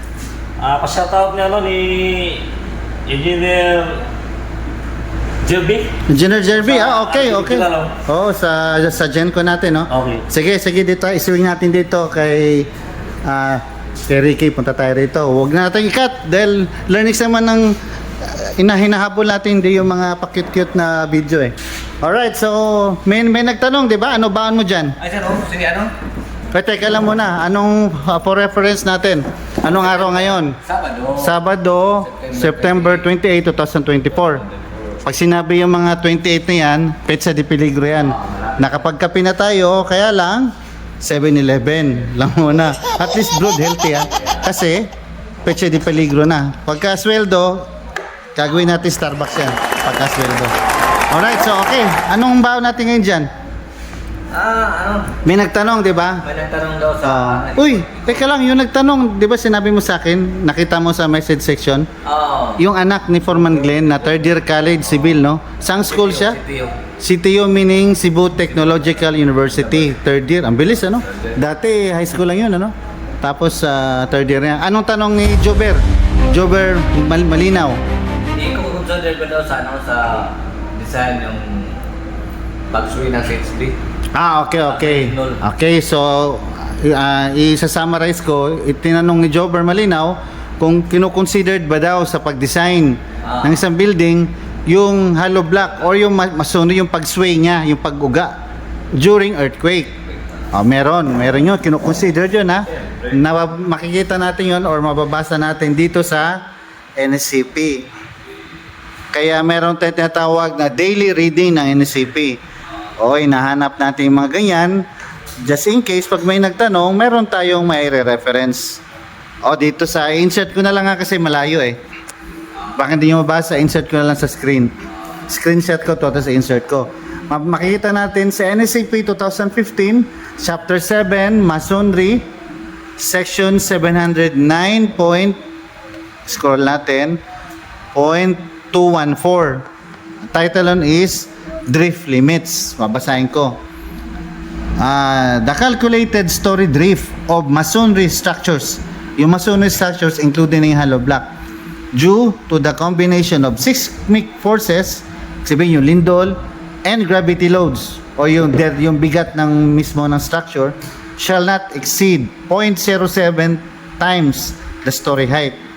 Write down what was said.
Ah, pa-shoutout niya ano ni Engineer Jerby. Engineer Jerby, Sa- ah, okay, okay. Oo, mo? sa, sa Genco natin, no? Okay. Sige, sige dito, iswing natin dito kay ah kay Ricky, punta tayo rito. Huwag na natin ikat dahil learnings naman ng uh, inahinahabol natin hindi yung mga pa-cute-cute na video eh. Alright, so may, may nagtanong, di ba? Ano baon mo dyan? Ay, sir, oh, sige, ano? Kaya teka lang muna, anong uh, for reference natin? Anong araw ngayon? Sabado. Sabado, September 28, 2024. Pag sinabi yung mga 28 na yan, petsa de peligro yan. Nakapagkape na tayo, kaya lang, 7-Eleven lang muna. At least broad healthy ha. Kasi, petsa de peligro na. Pagka sweldo, gagawin natin Starbucks yan. Pagka sweldo. Alright, so okay. Anong baon natin ngayon dyan? Ah, ano? May nagtanong, di ba? May nagtanong daw sa... Ah, uy, teka lang, yung nagtanong, di ba sinabi mo sa akin, nakita mo sa message section, Oo. yung anak ni Foreman Glenn na third year college civil, no? Saan school siya? CTO. CTU meaning Cebu Technological University, third year. Ang bilis, ano? Dati high school lang yun, ano? Tapos sa third year niya. Anong tanong ni Jober? Jober Mal- Malinaw. Ko consider ba daw sa ano sa design yung pag-suwi ng 6B. Ah, okay, okay. Okay, so uh, i-summarize ko, itinanong ni Jober Malinaw kung kino-considered ba daw sa pag-design Ah. ng isang building yung hollow block or yung ma- masono yung pag-sway niya, yung pag-uga during earthquake. Ah, meron, meron yun, kino-consider yun ha. Na makikita natin yun or mababasa natin dito sa NSCP. Kaya meron tayong tinatawag na daily reading ng NSCP. O, hinahanap natin yung mga ganyan. Just in case, pag may nagtanong, meron tayong may reference. O, dito sa, insert ko na lang nga kasi malayo eh. Baka hindi nyo mabasa, insert ko na lang sa screen. Screenshot ko to, tapos insert ko. Ma- Makikita natin sa NSCP 2015, Chapter 7, Masonry, Section 709. Point, scroll natin, point 214. Ang title nun is Drift Limits. Babasahin ko. Ah, the calculated story drift of masonry structures. Yung masonry structures including yung hollow block due to the combination of seismic forces, sabihin yung lindol, and gravity loads o yung, yung bigat ng mismo ng structure shall not exceed 0.07 times the story height.